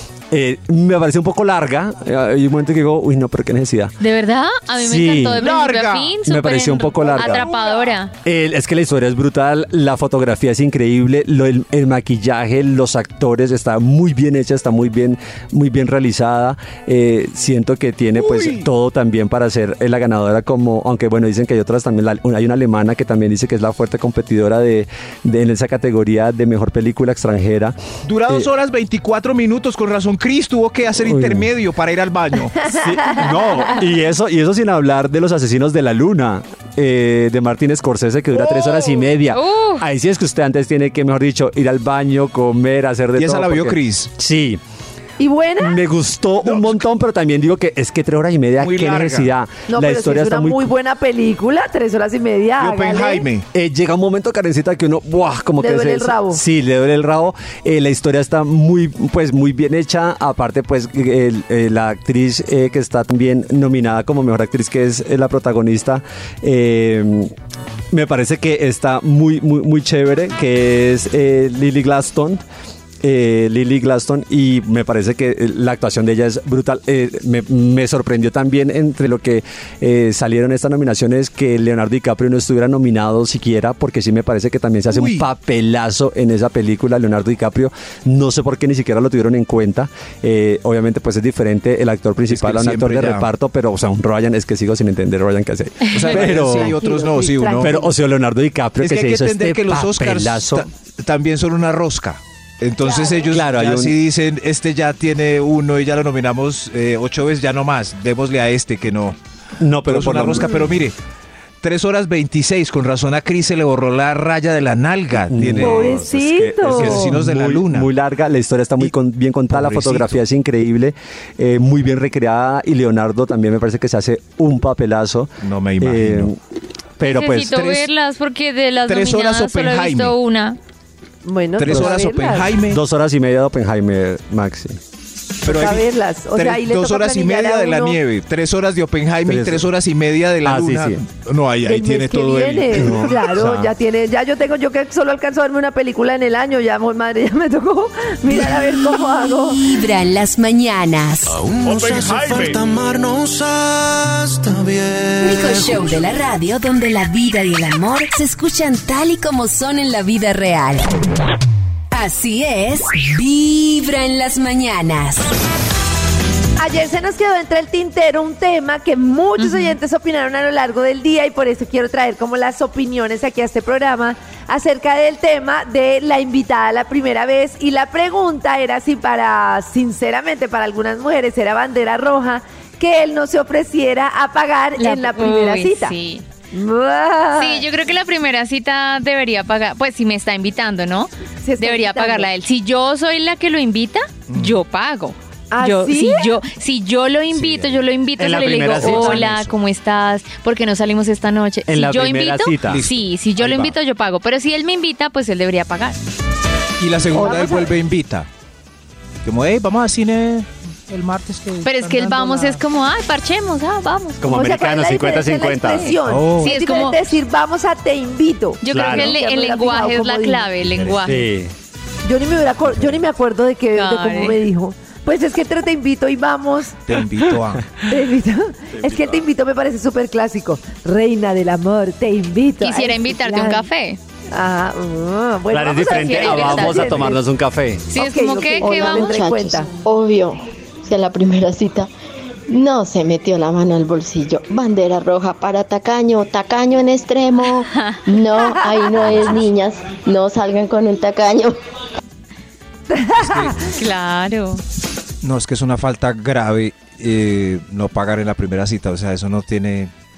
Eh, me parece un poco larga. Eh, Hay un momento que digo, uy, no, pero qué necesidad. ¿De verdad? A mí Sí. me encantó de principio Larga. a fin. Me súper pareció un poco larga. Atrapadora. El- es que la historia es brutal, la fotografía es increíble, lo- el, el maquillaje, los actores está muy bien hecha, está muy bien, muy bien realizada. Eh, siento que tiene pues todo también para ser eh, la ganadora como, aunque bueno dicen que hay otras también, la- hay una alemana que también dice que es la fuerte competidora de, de- en esa categoría de mejor película extranjera. Dura dos Eh, horas 24 minutos, con razón Chris tuvo que hacer Uy, no. intermedio para ir al baño. Sí, no, y eso, y eso sin hablar de los asesinos de la luna, eh, de Martin Scorsese que dura tres horas y media. Uh. Ahí sí es que usted antes tiene que, mejor dicho, ir al baño, comer, hacer de Y todo. esa la vio porque- Chris. Sí. ¿Y buena? Me gustó un montón, pero también digo que es que tres horas y media, Muy qué larga. necesidad. No, la pero historia sí es está una muy. muy buena película, tres horas y media. Y hágale. Oppenheimer. Eh, llega un momento, Karencita, que uno, ¡buah! Como Le que duele el rabo. Sí, le duele el rabo. Eh, la historia está muy, pues, muy bien hecha. Aparte, pues, el- eh, la actriz eh, que está también nominada como mejor actriz, que es eh, la protagonista, eh, me parece que está muy, muy, muy chévere, que es eh, Lily Glaston. eh, Lily Glaston y me parece que eh, la actuación de ella es brutal. Eh, me, me sorprendió también entre lo que eh, salieron estas nominaciones que Leonardo DiCaprio no estuviera nominado siquiera porque sí me parece que también se hace Uy. un papelazo en esa película Leonardo DiCaprio. No sé por qué ni siquiera lo tuvieron en cuenta. Eh, obviamente pues es diferente el actor principal él a un actor siempre de ya- reparto, pero o sea, un Ryan es que sigo sin entender Ryan que hace. O sea, pero sí, y otros no, sí, uno. pero, o sea, Leonardo DiCaprio es que que, hay se que hizo entender este que los Oscars papelazo. ta- también son una rosca. Entonces ellos Claro, ya hay un- sí dicen, este ya tiene uno y ya lo nominamos eh, ocho veces, ya no más, démosle a este que no. Pero No, pero es por una lo- rosca, pero mire, tres horas 26, con razón a Cris se le borró la raya de la nalga. Uh, Tiene, Pobrecito. Los asesinos de la muy- luna. Muy larga, la historia está muy Y- con- bien contada, la Pobrecito. fotografía es increíble, eh, muy bien recreada y Leonardo también me parece que se hace un papelazo. Eh, No me imagino. pero pues Necesito tres- verlas porque de las tres horas nominadas solo he visto Oppenheimer. una. Bueno, tres toca horas verlas. Oppenheimer. pues, dos horas y media de Oppenheimer, Maxi. pero toca ahí- verlas. O tres- sea, ahí le dos toca horas y planillar media a de la uno nieve, tres horas de Oppenheimer y Tres- tres horas y media de la Ah, sí, luna. sí. No, ahí, ahí del tiene mes que todo el- viene. No, Claro, o sea. ya tiene, ya yo tengo, yo que solo alcanzo a verme una película en el año, ya mo- madre, ya me tocó mirar a ver cómo hago. Vibra en las mañanas. Nos hace falta amarnos hasta bien. único show de la radio donde la vida y el amor se escuchan tal y como son en la vida real. Así es, vibra en las mañanas. Ayer se nos quedó entre el tintero un tema que muchos oyentes opinaron a lo largo del día y por eso quiero traer como las opiniones aquí a este programa acerca del tema de la invitada la primera vez y la pregunta era si para, sinceramente, para algunas mujeres era bandera roja que él no se ofreciera a pagar en la primera Uy, cita. Sí. Buah. Sí, yo creo que la primera cita debería pagar, pues si me está invitando, ¿no? Si está debería invitando. pagarla él. Si yo soy la que lo invita, Mm. yo pago. ¿Ah, yo, sí? si yo, si yo lo invito, yo lo invito, En se la le digo, primera cita. hola, ¿cómo estás? ¿Por qué no salimos esta noche? En si la yo primera invito, cita. sí, si yo Ahí lo va. invito, yo pago. Pero si él me invita, pues él debería pagar. Y la segunda Vamos él a vuelve e invita. Como, hey, vamos al cine el martes que. Pero es que el vamos es como, ay, parchemos, ah, vamos. Como O sea, ¿cuál americano, es la diferencia en la 50-50. expresión? Oh. Sí, Sí, es es como- diferente decir, vamos a te invito. Yo Claro. creo que el, Ya el me lo he lenguaje fijado es la como clave, el lenguaje. Sí. Yo ni me hubiera acor- yo ni me acuerdo de que de cómo Karen. me dijo. Pues es que entre te invito y vamos. Te invito a. Te invito. es que te invito me parece súper clásico. Reina del amor, te invito. Quisiera Ay, invitarte a un claro. café. Ah, ah, bueno, Claro, es vamos a diferente decir a diferente. vamos a diferente. tomarnos un café. Sí, Ok, es como ok, que, hola, que vamos. Andrea. Muchachos, cuenta. Obvio que en la primera cita no se metió la mano al bolsillo. Bandera roja para tacaño, tacaño en extremo. No, ahí no es niñas, no salgan con un tacaño. Claro. No, es que es una falta grave eh, no pagar en la primera cita. O sea, eso no tiene.